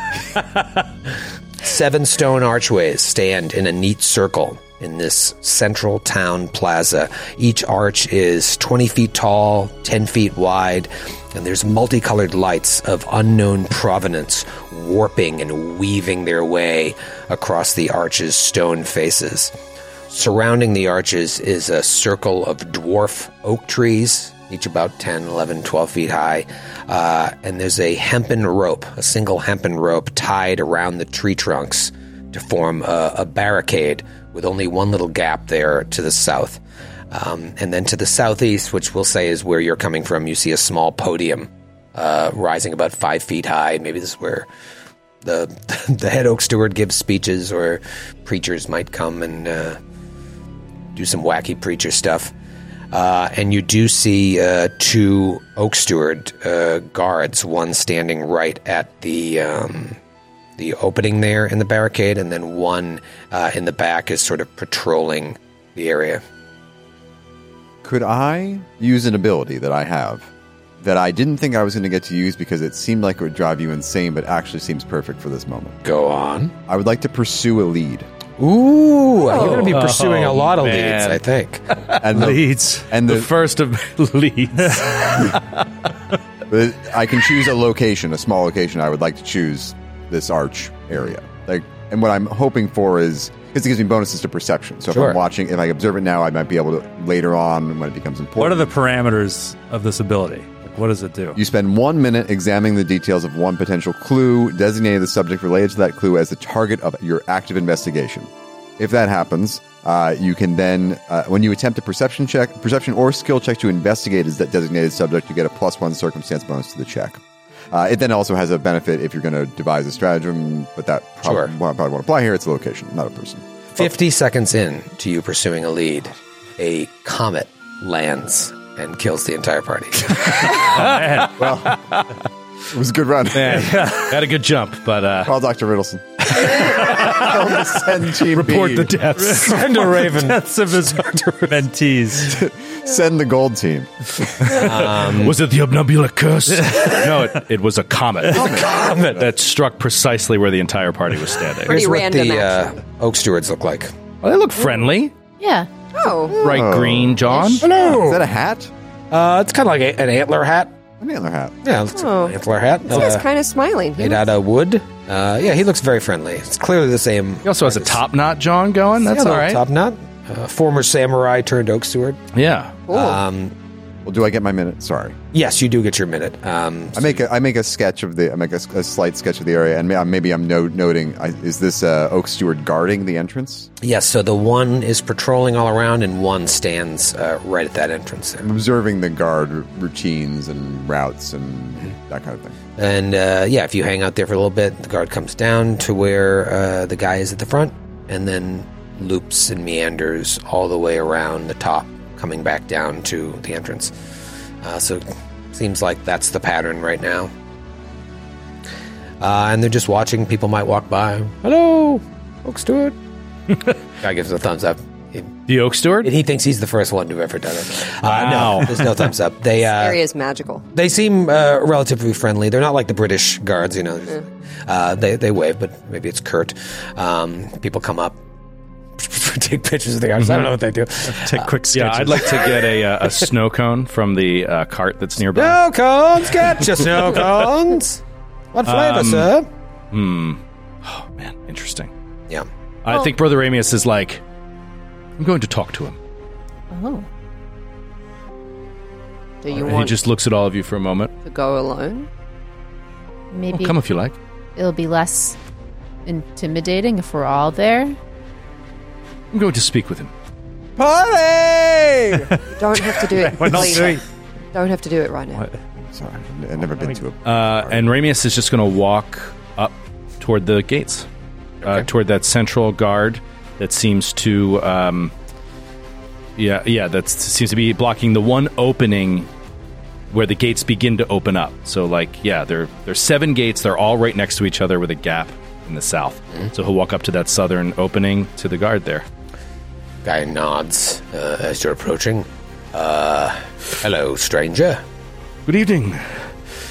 Seven stone archways stand in a neat circle in this central town plaza. Each arch is 20 feet tall, 10 feet wide, and there's multicolored lights of unknown provenance warping and weaving their way across the arch's stone faces. Surrounding the arches is a circle of dwarf oak trees, each about 10, 11, 12 feet high. Uh, and there's a hempen rope, a single hempen rope tied around the tree trunks to form a, a barricade with only one little gap there to the south. Um, and then to the southeast, which we'll say is where you're coming from, you see a small podium uh, rising about five feet high. Maybe this is where the the head oak steward gives speeches, or preachers might come and uh, do some wacky preacher stuff. Uh, and you do see uh, two oak steward uh, guards, one standing right at the um, the opening there in the barricade, and then one uh, in the back is sort of patrolling the area. Could I use an ability that I have that I didn't think I was going to get to use because it seemed like it would drive you insane, but actually seems perfect for this moment? Go on. I would like to pursue a lead. Ooh, you're going to be pursuing a lot of Oh, man. leads, I think. And the, Leads. And the, Uh, The first of leads. I can choose a location, a small location. I would like to choose this arch area. Like, and what I'm hoping for is because it gives me bonuses to perception. So if Sure. I'm watching, if I observe it now, I might be able to later on when it becomes important. What are the parameters of this ability? Like, what does it do? You spend one minute examining the details of one potential clue, designating the subject related to that clue as the target of your active investigation. If that happens, uh, you can then, uh, when you attempt a perception check, perception or skill check to investigate is that designated subject, you get a plus one circumstance bonus to the check. Uh, it then also has a benefit if you're going to devise a stratagem, but that prob- Sure. won't- probably won't apply here. It's a location, not a person. 50 seconds in to you pursuing a lead, a comet lands and kills the entire party. It was a good run. Man, had a good jump, but uh, Call Dr. Riddleson. Tell him to send Team B. report the deaths. Send a raven. Deaths of his mentees. Send the gold team. was it the obnubula curse? no, it, it was a comet. comet that struck precisely where the entire party was standing. Pretty Here's what random, the uh, actually. oak stewards look like. Well, they look friendly. Yeah. Oh, Bright Oh. green, John. Oh. Is that Hello. a hat? Uh, it's kind of like a, an antler hat. An antler hat. Yeah, it's Oh. an antler hat. this guy's uh, kind of smiling. He made looks- out of wood. Uh, yeah, he looks very friendly. It's clearly the same. He also has a top knot, John, going. That's all right. Top knot. Uh, former samurai turned oak steward. Yeah. cool. Um, Well, do I get my minute? Sorry. yes, you do get your minute. Um, I make a, I make a sketch of the I make a, s- a slight sketch of the area, and ma- maybe I'm no, noting I, is this uh, Oak Steward guarding the entrance? yes, so the one is patrolling all around, and one stands uh, right at that entrance. There. I'm observing the guard r- routines and routes and that kind of thing. And uh, yeah, if you hang out there for a little bit, the guard comes down to where uh, the guy is at the front, and then loops and meanders all the way around the top, coming back down to the entrance. Uh, so seems like that's the pattern right now. Uh, and they're just watching. People might walk by. Hello, Oak Stewart. guy gives a thumbs up. He, The Oak Steward. and he thinks he's the first one to have ever done it. Uh, No, there's no thumbs up. They uh, area is magical. they seem uh, relatively friendly. They're not like the British guards, you know. Uh, they they wave, but maybe it's curt. Um, people come up, take pictures of the guards. I don't know what they do. Mm-hmm. Take quick Uh, Yeah, sketches. I'd like to get a, uh, a snow cone from the uh, cart that's nearby. No cones, get your snow cones. What flavor, sir? Oh, man, interesting. Yeah. I think Brother Amius is like, I'm going to talk to him. Oh. Do you And he want just looks at all of you for a moment. to go alone? Maybe Oh, come if you like. it'll be less intimidating if we're all there. I'm going to speak with him. Party! You don't have to do it. We're not please. doing- Don't have to do it right now. Sorry, I've n- I've never been to a. Uh, and Ramius is just going to walk up toward the gates, uh, toward that central guard that seems to, um, yeah, yeah, that seems to be blocking the one opening where the gates begin to open up. So, like, yeah, there there's seven gates. They're all right next to each other with a gap in the south. So he'll walk up to that southern opening to the guard there. Guy nods uh, as you're approaching. Uh, hello, stranger. Good evening.